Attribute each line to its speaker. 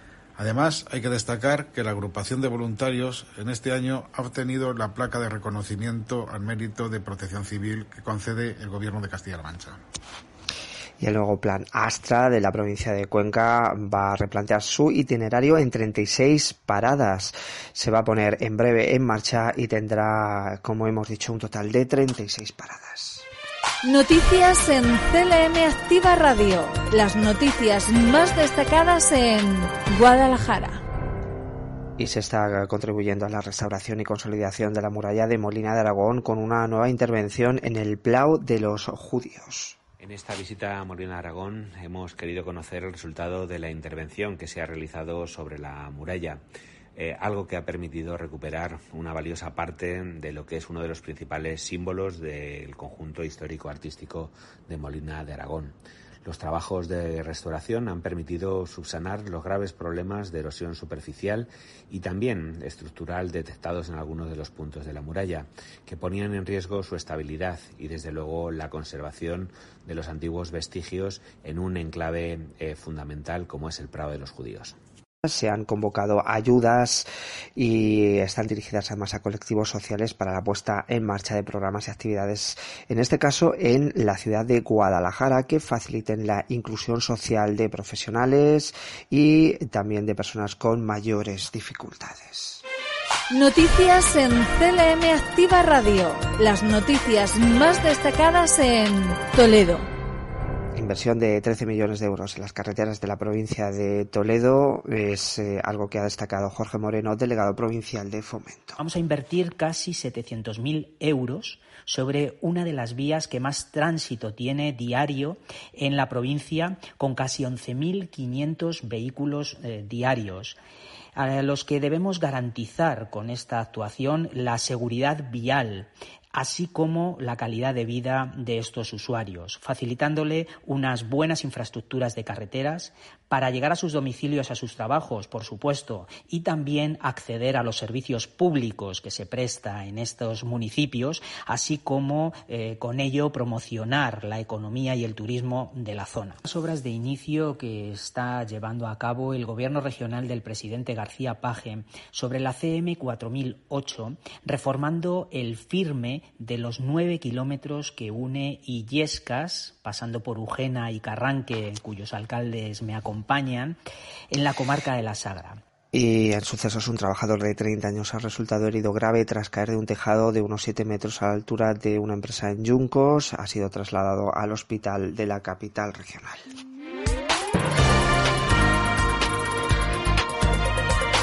Speaker 1: Además, hay que destacar que la agrupación de voluntarios en este año ha obtenido la placa de reconocimiento al mérito de protección civil que concede el Gobierno de Castilla-La Mancha
Speaker 2: y el nuevo plan Astra de la provincia de Cuenca va a replantear su itinerario en 36 paradas. Se va a poner en breve en marcha y tendrá, como hemos dicho, un total de 36 paradas.
Speaker 3: Noticias en CLM Activa Radio. Las noticias más destacadas en Guadalajara
Speaker 2: y se está contribuyendo a la restauración y consolidación de la muralla de Molina de Aragón con una nueva intervención en el Plau de los Judíos.
Speaker 4: En esta visita a Molina Aragón hemos querido conocer el resultado de la intervención que se ha realizado sobre la muralla. Eh, algo que ha permitido recuperar una valiosa parte de lo que es uno de los principales símbolos del conjunto histórico-artístico de Molina de Aragón. Los trabajos de restauración han permitido subsanar los graves problemas de erosión superficial y también estructural detectados en algunos de los puntos de la muralla, que ponían en riesgo su estabilidad y, desde luego, la conservación de los antiguos vestigios en un enclave eh, fundamental como es el Prado de los Judíos.
Speaker 2: Se han convocado ayudas y están dirigidas además a colectivos sociales para la puesta en marcha de programas y actividades, en este caso en la ciudad de Guadalajara, que faciliten la inclusión social de profesionales y también de personas con mayores dificultades.
Speaker 3: Noticias en CLM Activa Radio. Las noticias más destacadas en Toledo
Speaker 2: inversión de 13 millones de euros en las carreteras de la provincia de Toledo es eh, algo que ha destacado Jorge Moreno, delegado provincial de Fomento.
Speaker 5: Vamos a invertir casi 700.000 euros sobre una de las vías que más tránsito tiene diario en la provincia, con casi 11.500 vehículos eh, diarios a los que debemos garantizar con esta actuación la seguridad vial así como la calidad de vida de estos usuarios, facilitándole unas buenas infraestructuras de carreteras para llegar a sus domicilios, a sus trabajos, por supuesto, y también acceder a los servicios públicos que se presta en estos municipios, así como eh, con ello promocionar la economía y el turismo de la zona. Las obras de inicio que está llevando a cabo el Gobierno regional del presidente García Paje sobre la CM 4008, reformando el firme de los nueve kilómetros que une Illescas, pasando por Ujena y Carranque, cuyos alcaldes me acompañan, en la comarca de la Sagra.
Speaker 2: Y en sucesos, un trabajador de 30 años ha resultado herido grave tras caer de un tejado de unos 7 metros a la altura de una empresa en Yuncos. Ha sido trasladado al hospital de la capital regional.